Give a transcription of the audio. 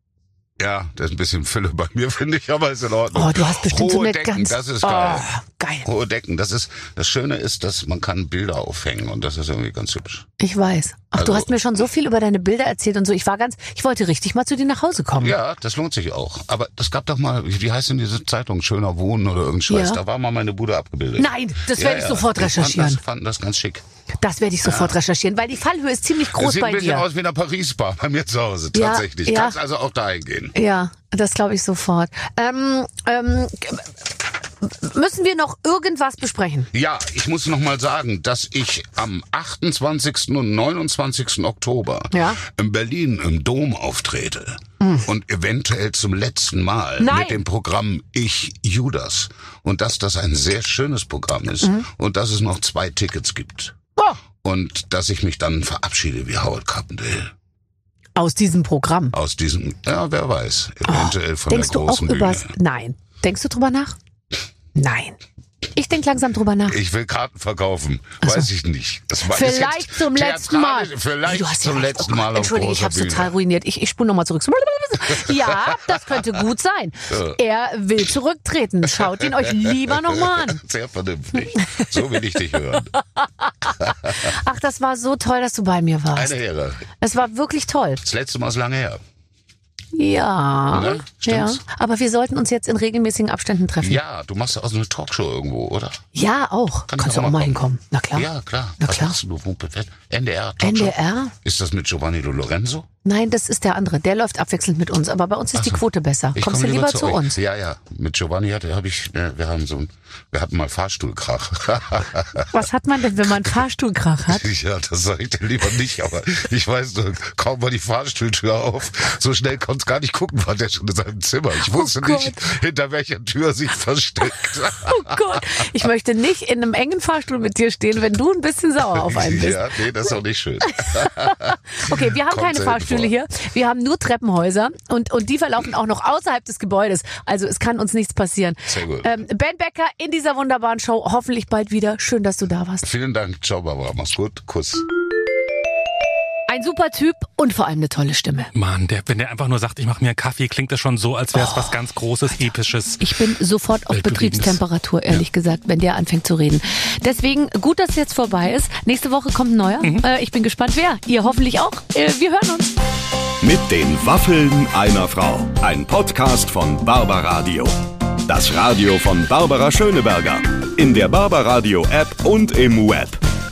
Ja, das ist ein bisschen Fülle bei mir, finde ich, aber ist in Ordnung. Oh, du hast bestimmt so Hohe eine Decken, ganz... das ist geil. Oh, geil. Hohe Decken, das ist, das Schöne ist, dass man kann Bilder aufhängen und das ist irgendwie ganz hübsch. Ich weiß. Ach, du Also- hast mir schon so viel über deine Bilder erzählt und so. Ich war ganz, ich wollte richtig mal zu dir nach Hause kommen. Ja, das lohnt sich auch. Aber das gab doch mal, wie heißt denn diese Zeitung? Schöner Wohnen oder irgendein Scheiß. Ja. Da war mal meine Bude abgebildet. Nein, das werde ich sofort Ich fand recherchieren. das, fand das ganz schick. Das werde ich sofort recherchieren, weil die Fallhöhe ist ziemlich groß Sieht bei ein bisschen dir. aus wie eine Paris-Bar bei mir zu Hause, Ja, tatsächlich. ja. Kannst also auch dahin gehen. Ja, das glaube ich sofort. Ähm, ähm, müssen wir noch irgendwas besprechen? Ja, ich muss noch mal sagen, dass ich am 28. und 29. Oktober Ja. in Berlin im Dom auftrete. Und eventuell zum letzten Mal Nein. mit dem Programm Ich Judas. Und dass das ein sehr schönes Programm ist und dass es noch zwei Tickets gibt. Und dass ich mich dann verabschiede wie Howard Carpendale aus diesem Programm. aus diesem, ja, wer weiß, eventuell von Oh, Denkst der du auch großen Bühne. übers... Nein. Denkst du drüber nach? Nein. Ich denke langsam drüber nach. Ich will Karten verkaufen. so. Weiß ich nicht. Das war- Vielleicht zum letzten Mal. Vielleicht Du hast ja zum recht. letzten Oh Mal auf Entschuldige, ich Bühne. total ruiniert. Ich, ich spule nochmal zurück. Ja, das könnte gut sein. Er will zurücktreten. Schaut ihn euch lieber nochmal an. Sehr vernünftig. So will ich dich hören. Ach, das war so toll, dass du bei mir warst. Eine Ehre. Es war wirklich toll. Das letzte Mal ist lange her. Ja. Ne? Ja. Aber wir sollten uns jetzt in regelmäßigen Abständen treffen. Ja, du machst ja auch so eine Talkshow irgendwo, oder? Ja, auch. Kann Kannst du auch auch mal mal kommen. hinkommen. Na klar. Ja, klar. Na Was klar. machst du? NDR Talkshow? NDR? Ist das mit Giovanni Lo Lorenzo? Nein, das ist der andere. Der läuft abwechselnd mit uns. Aber bei uns ist die Quote besser. Ich Kommst komm du lieber zu euch. uns? Ja, ja. Mit Giovanni hatte habe ich, äh, wir haben so ein, wir hatten mal Fahrstuhlkrach. Was hat man denn, wenn man einen Fahrstuhlkrach hat? Ja, das sage ich dir lieber nicht, aber ich weiß nur, kaum war die Fahrstuhltür auf, so schnell konnte es gar nicht gucken, war der schon in seinem Zimmer. Ich wusste Oh nicht, hinter welcher Tür sich versteckt. Oh Gott. Ich möchte nicht in einem engen Fahrstuhl mit dir stehen, wenn du ein bisschen sauer auf einen bist. ja, nee, das ist auch nicht schön. Okay, wir haben Kommt keine Fahrstühle vor. hier. Wir haben nur Treppenhäuser und, und die verlaufen auch noch außerhalb des Gebäudes. Also es kann uns nichts passieren. Sehr gut. Ähm, ben Becker in dieser wunderbaren Show. Hoffentlich bald wieder. Schön, dass du da warst. Vielen Dank, ciao Barbara, mach's gut, Kuss. Ein super Typ und vor allem eine tolle Stimme. Mann, der, wenn der einfach nur sagt, ich mache mir einen Kaffee, klingt das schon so, als wäre es was ganz Großes, Episches. Ich bin sofort auf. Betriebstemperatur, ehrlich gesagt, wenn der anfängt zu reden. Deswegen gut, dass es jetzt vorbei ist. Nächste Woche kommt ein neuer. Mhm. Äh, ich bin gespannt, wer. Ihr hoffentlich auch. Äh, wir hören uns. Mit den Waffeln einer Frau. Ein Podcast von Barbaradio. Das Radio von Barbara Schöneberger. In der Barbaradio App und im Web.